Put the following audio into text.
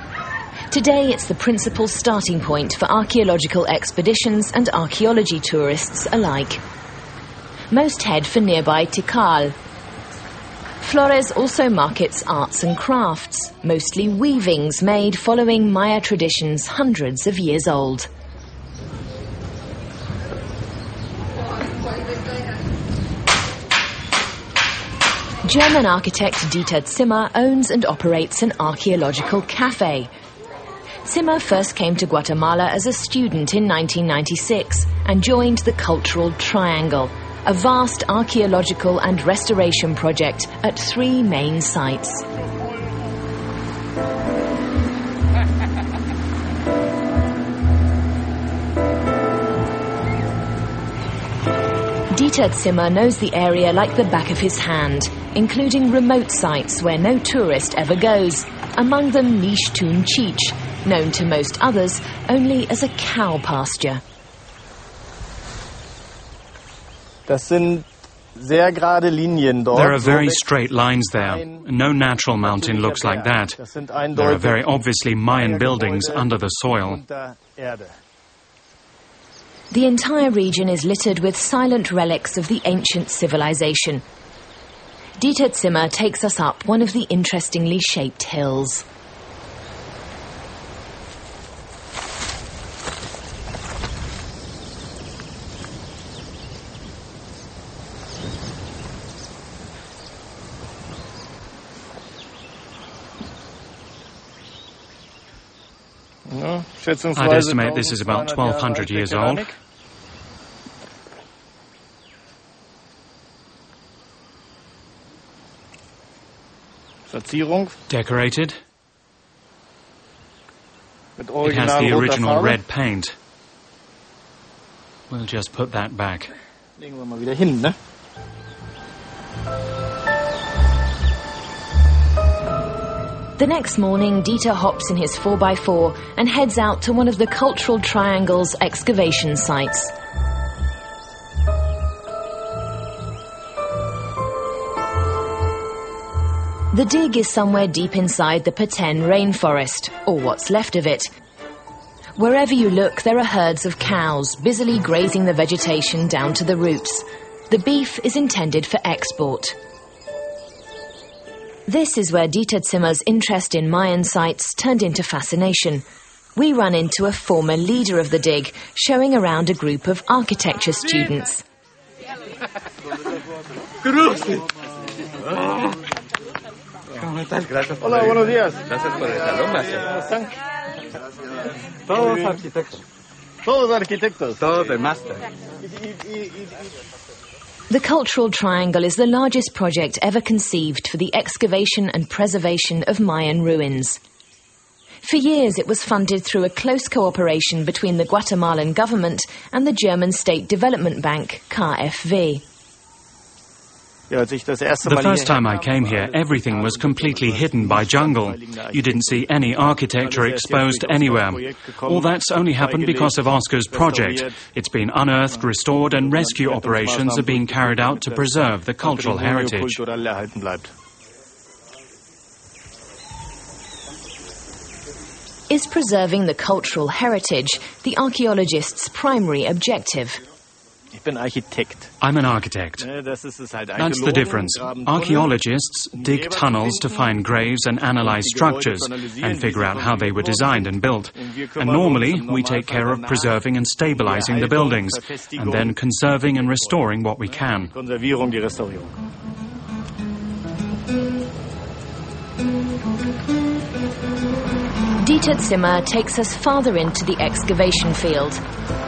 Today, it's the principal starting point for archaeological expeditions and archaeology tourists alike. Most head for nearby Tikal. Flores also markets arts and crafts, mostly weavings made following Maya traditions hundreds of years old. German architect Dieter Zimmer owns and operates an archaeological cafe. Zimmer first came to Guatemala as a student in 1996 and joined the Cultural Triangle, a vast archaeological and restoration project at three main sites. Dieter Zimmer knows the area like the back of his hand, including remote sites where no tourist ever goes, among them Nish Tun Chich, known to most others only as a cow pasture. Das sind sehr gerade Linien dort. There are very straight lines there. No natural mountain looks like that. There are very obviously Mayan buildings under the soil. The entire region is littered with silent relics of the ancient civilization. Dieter Zimmer takes us up one of the interestingly shaped hills. I'd estimate this is about 1200 years old. Decorated. It has the original red paint. We'll just put that back. The next morning, Dieter hops in his 4x4 and heads out to one of the Cultural Triangle's excavation sites. The dig is somewhere deep inside the Peten rainforest, or what's left of it. Wherever you look, there are herds of cows busily grazing the vegetation down to the roots. The beef is intended for export. This is where Dieter Zimmer's interest in Mayan sites turned into fascination. We run into a former leader of the dig, showing around a group of architecture students. Hola, buenos días. Gracias por el salón, maestro. ¿Cómo están? Todos arquitectos. Todos arquitectos. Todos de máster. The Cultural Triangle is the largest project ever conceived for the excavation and preservation of Mayan ruins. For years, it was funded through a close cooperation between the Guatemalan government and the German State Development Bank, KfW. The first time I came here, everything was completely hidden by jungle. You didn't see any architecture exposed anywhere. All that's only happened because of Oscar's project. It's been unearthed, restored, and rescue operations are being carried out to preserve the cultural heritage. kulturell erhalten bleibt. Is preserving the cultural heritage the archaeologist's primary objective? Ich bin Architekt. I'm an architect. Das ist es halt. That's the difference. Archaeologists dig tunnels to find graves and analyze structures and figure out how they were designed and built. And normally, we take care of preserving and stabilizing the buildings, and then conserving and restoring what we can. Konservierung, die Restaurierung. Dieter Zimmer takes us farther into the excavation field.